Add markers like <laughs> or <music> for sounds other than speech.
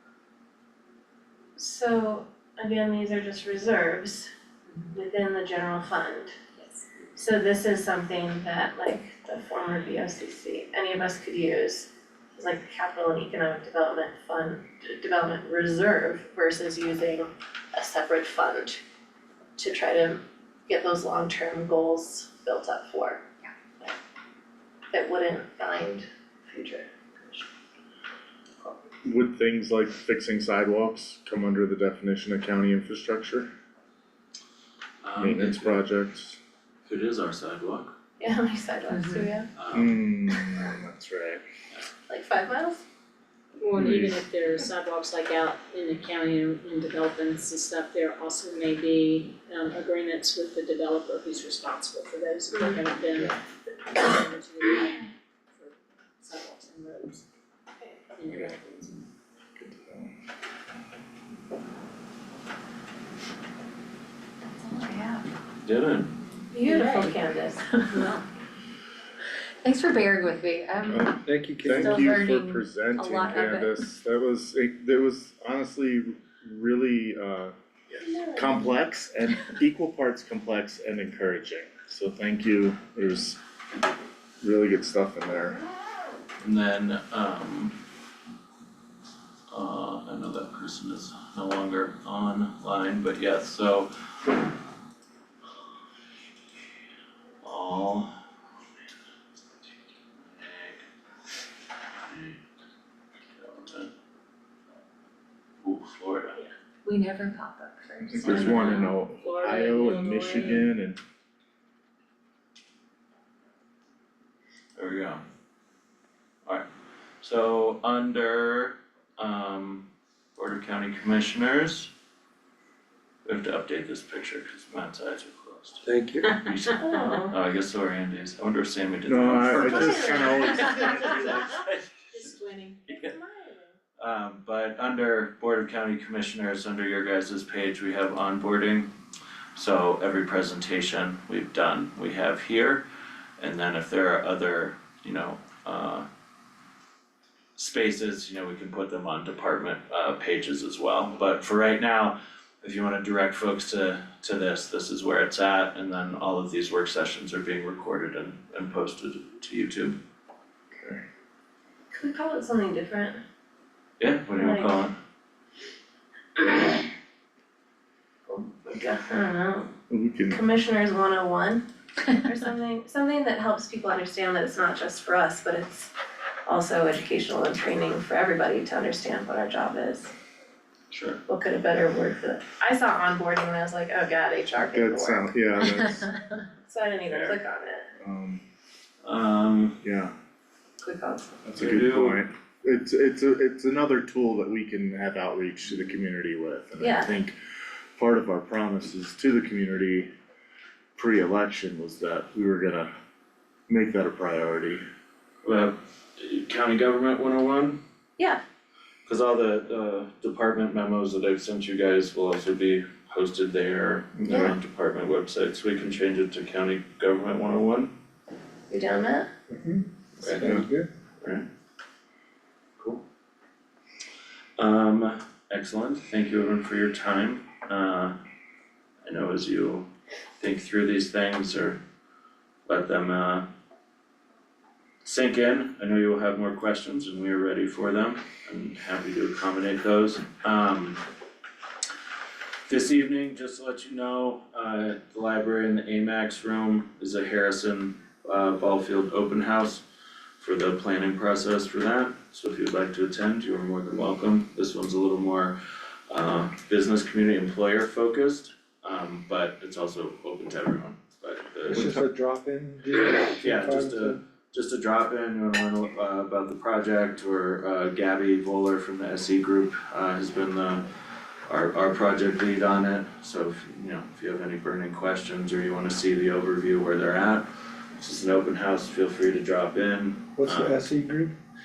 So again, these are just reserves within the general fund. Yes. So this is something that like the former BOCC, any of us could use. It's like capital and economic development fund, d- development reserve versus using a separate fund to try to get those long-term goals built up for. Yeah. That wouldn't bind future commission. Would things like fixing sidewalks come under the definition of county infrastructure, Um, maintenance if- projects? if It is our sidewalk, Yeah, <laughs> how many sidewalks do we have? um, Hmm, that's right. Like five miles? Well, and Maybe. even if there are sidewalks like out in the county and and developments and stuff, there also may be um agreements with the developer who's responsible for those if they haven't been. um, to the plan for Sidewalks and roads and everything. Good to know. That's all I have. <laughs> did it? Beautiful, Yay. Candace. Well. Thanks for bearing with me, Um, I'm Uh, Thank you, Kate. Thank Still you learning for a presenting, lot of it. Candace, that was, it, that was honestly really uh complex <laughs> and equal parts complex and encouraging, so thank you, there's really good stuff in there. And then, um, uh, I know that person is no longer online, but yes, so. All. Ooh, Florida. we never pop up I first. think there's one in O- Florida, Iowa and Illinois. Michigan and There we go. Alright, so under um Board of County Commissioners. We have to update this picture because Matt's eyes are Thank you. closed. <laughs> Oh, I guess so are Andy's. I wonder if Sammy did that No, on I- I purpose. <laughs> just <laughs> kinda Just winning. Um, but under Board of County Commissioners, under your guys' page, we have onboarding. So every presentation we've done, we have here. And then if there are other, you know, uh, spaces, you know, we can put them on department, uh, pages as well. But for right now, if you wanna direct folks to, to this, this is where it's at. And then all of these work sessions are being recorded and, and posted to YouTube. Could we call it something different? Yeah, what do you wanna call it? Like, uh, I don't know, we can Commissioners one oh one or something, something that helps people understand that it's not just for us, but it's also educational and training for everybody to understand what our job is. Sure. What could a better word for that? I saw onboarding and I was like, oh god, HR That paperwork, sound, yeah, <laughs> that's, so I didn't even Fair. click on it. um, Um, yeah, Click on that's a We good do- point. It's, it's, a- it's another tool that we can have outreach to the community with, and I Yeah. think part of our promises to the community pre-election was that we were gonna make that a priority. uh, county government one oh one? Yeah. Cause all the, uh, department memos that I've sent you guys will also be posted there, on Yeah. department websites, we can change it to county government one oh one. You down that? Yeah. Cool. Um, excellent, thank you everyone for your time, uh, I know as you think through these things or let them, uh, sink in, I know you will have more questions and we are ready for them, I'm happy to accommodate those, um. This evening, just to let you know, uh, the library in the AMAX room is a Harrison, uh, Ballfield open house for the planning process for that. So if you'd like to attend, you are more than welcome. This one's a little more uh business community employer focused. Um but it's also open to everyone, but uh, This the, is a drop-in deal? yeah, just a, just a drop in, you wanna learn uh about the project or uh Gabby Voller from the SE group uh has been the our our project lead on it, so if you know, if you have any burning questions or you wanna see the overview where they're at. This is an open house, feel free to drop in. E What's uh, the SE group?